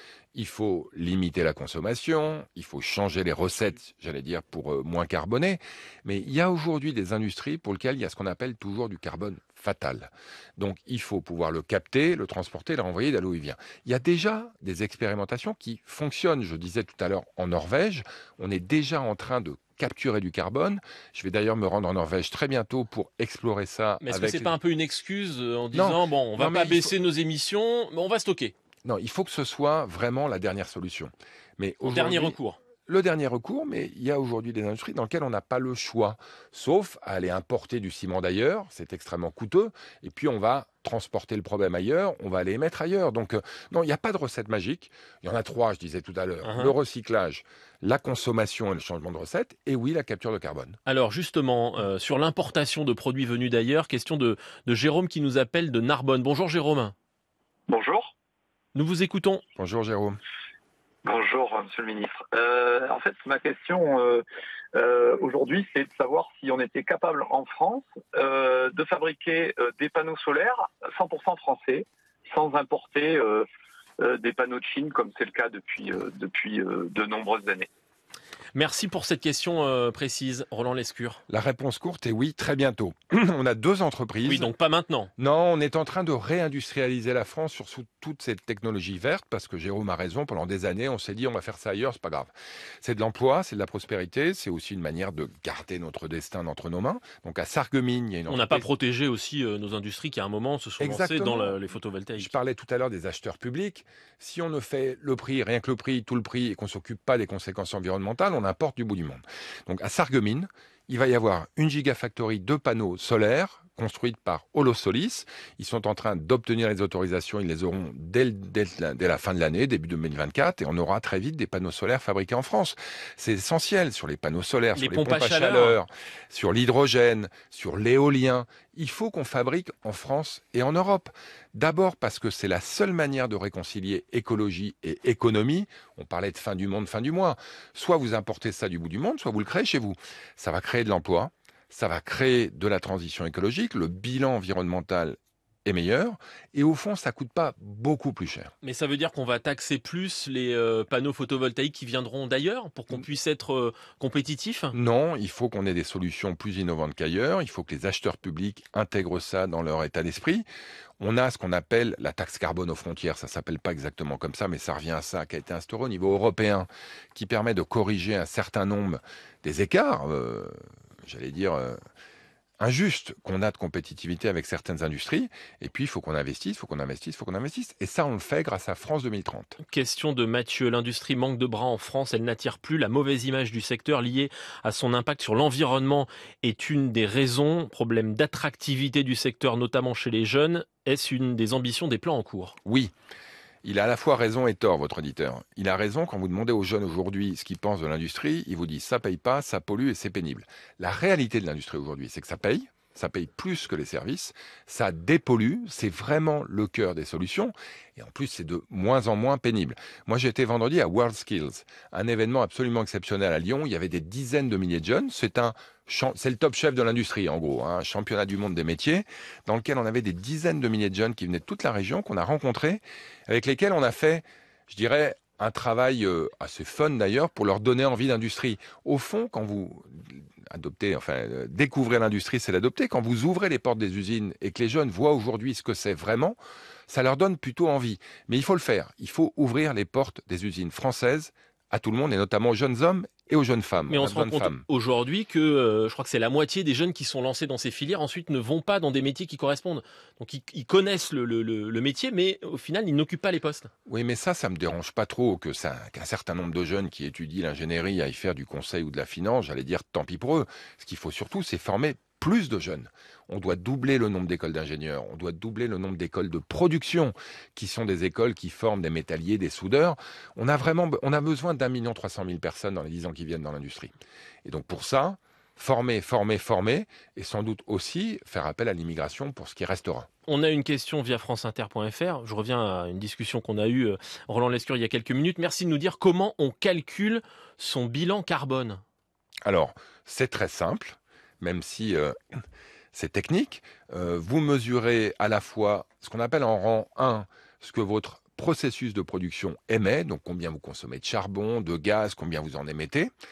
Il faut limiter la consommation, il faut changer les recettes, j'allais dire, pour euh, moins carboner. Mais il y a aujourd'hui des industries pour lesquelles il y a ce qu'on appelle toujours du carbone fatal. Donc il faut pouvoir le capter, le transporter, le renvoyer où il vient. Il y a déjà des expérimentations qui fonctionnent. Je disais tout à l'heure en Norvège, on est déjà en train de capturer du carbone. Je vais d'ailleurs me rendre en Norvège très bientôt pour explorer ça. Mais est-ce que c'est pas un peu une excuse euh, en disant bon, on va pas baisser nos émissions, mais on va stocker? Non, il faut que ce soit vraiment la dernière solution. Mais au dernier recours. Le dernier recours, mais il y a aujourd'hui des industries dans lesquelles on n'a pas le choix, sauf à aller importer du ciment d'ailleurs, c'est extrêmement coûteux, et puis on va transporter le problème ailleurs, on va aller émettre ailleurs. Donc euh, non, il n'y a pas de recette magique. Il y en a trois, je disais tout à l'heure. Uh-huh. Le recyclage, la consommation et le changement de recette, et oui, la capture de carbone. Alors justement, euh, sur l'importation de produits venus d'ailleurs, question de, de Jérôme qui nous appelle de Narbonne. Bonjour Jérôme. Bonjour. Nous vous écoutons. Bonjour Jérôme. Bonjour, Monsieur le Ministre. Euh, en fait, ma question euh, euh, aujourd'hui, c'est de savoir si on était capable en France de fabriquer des panneaux solaires 100% français, sans importer des panneaux de Chine, comme c'est le cas depuis, depuis de nombreuses années. Merci pour cette question euh, précise, Roland Lescure. La réponse courte est oui, très bientôt. on a deux entreprises. Oui, donc pas maintenant. Non, on est en train de réindustrialiser la France sur toute cette technologie verte, parce que Jérôme a raison, pendant des années, on s'est dit on va faire ça ailleurs, c'est pas grave. C'est de l'emploi, c'est de la prospérité, c'est aussi une manière de garder notre destin entre nos mains. Donc à Sarreguemines, il y a une On n'a pas protégé aussi euh, nos industries qui à un moment se sont lancées dans les photovoltaïques. Je parlais tout à l'heure des acheteurs publics. Si on ne fait le prix, rien que le prix, tout le prix, et qu'on s'occupe pas des conséquences environnementales, on importe du bout du monde. Donc à Sarreguemines, il va y avoir une gigafactory de panneaux solaires construite par Holosolis. Ils sont en train d'obtenir les autorisations, ils les auront dès, la fin de l'année, début 2024, et on aura très vite des panneaux solaires fabriqués en France. C'est essentiel sur les panneaux solaires, sur les pompes, à chaleur, sur l'hydrogène, sur l'éolien. Il faut qu'on fabrique en France et en Europe. D'abord parce que c'est la seule manière de réconcilier écologie et économie. On parlait de fin du monde, fin du mois. Soit vous importez ça du bout du monde, soit vous le créez chez vous. Ça va créer de l'emploi, ça va créer de la transition écologique, le bilan environnemental est meilleur et au fond ça coûte pas beaucoup plus cher. Mais ça veut dire qu'on va taxer plus les euh, panneaux photovoltaïques qui viendront d'ailleurs pour qu'on puisse être euh, compétitif? Non, il faut qu'on ait des solutions plus innovantes qu'ailleurs, il faut que les acheteurs publics intègrent ça dans leur état d'esprit. On a ce qu'on appelle la taxe carbone aux frontières, ça s'appelle pas exactement comme ça mais ça revient à ça qui a été instauré au niveau européen qui permet de corriger un certain nombre des écarts euh, j'allais dire, euh, injuste qu'on a de compétitivité avec certaines industries. Et puis, il faut qu'on investisse, il faut qu'on investisse, il faut qu'on investisse. Et ça, on le fait grâce à France 2030. Question de Mathieu. L'industrie manque de bras en France. Elle n'attire plus. La mauvaise image du secteur liée à son impact sur l'environnement est une des raisons. Problème d'attractivité du secteur, notamment chez les jeunes. Est-ce une des ambitions des plans en cours? Oui. Il a à la fois raison et tort, votre auditeur. Il a raison quand vous demandez aux jeunes aujourd'hui ce qu'ils pensent de l'industrie, ils vous disent ça paye pas, ça pollue et c'est pénible. La réalité de l'industrie aujourd'hui, c'est que ça paye, ça paye plus que les services, ça dépollue, c'est vraiment le cœur des solutions, et en plus c'est de moins en moins pénible. Moi j'étais vendredi à World Skills, un événement absolument exceptionnel à Lyon, il y avait des dizaines de milliers de jeunes, c'est un c'est le top chef de l'industrie en gros, un hein, championnat du monde des métiers, dans lequel on avait des dizaines de milliers de jeunes qui venaient de toute la région, qu'on a rencontrés, avec lesquels on a fait, je dirais, un travail euh, assez fun d'ailleurs pour leur donner envie d'industrie. Au fond, quand vous adoptez, enfin, euh, découvrez l'industrie, c'est l'adopter. Quand vous ouvrez les portes des usines et que les jeunes voient aujourd'hui ce que c'est vraiment, ça leur donne plutôt envie. Mais il faut le faire. Il faut ouvrir les portes des usines françaises à tout le monde et notamment aux jeunes hommes et aux jeunes femmes. Mais on, se rend compte aujourd'hui que euh, je crois que c'est la moitié des jeunes qui sont lancés dans ces filières ensuite ne vont pas dans des métiers qui correspondent. Donc ils, connaissent le, métier, mais au final ils n'occupent pas les postes. Oui, mais ça, ça me dérange pas trop que qu'un certain nombre de jeunes qui étudient l'ingénierie aillent faire du conseil ou de la finance. J'allais dire tant pis pour eux. Ce qu'il faut surtout, c'est former plus de jeunes. On doit doubler le nombre d'écoles d'ingénieurs, on doit doubler le nombre d'écoles de production, qui sont des écoles qui forment des métalliers, des soudeurs. On a vraiment, on a besoin d'un million trois cent mille personnes dans les dix ans qui viennent dans l'industrie. Et donc pour ça, former, former, former, et sans doute aussi faire appel à l'immigration pour ce qui restera. On a une question via franceinter.fr. Je reviens à une discussion qu'on a eue, euh, Roland Lescure, il y a quelques minutes. Merci de nous dire comment on calcule son bilan carbone. Alors, c'est très simple même si euh, c'est technique. Euh, vous mesurez à la fois ce qu'on appelle en rang 1, ce que votre processus de production émet, donc combien vous consommez de charbon, de gaz, combien vous en émettez.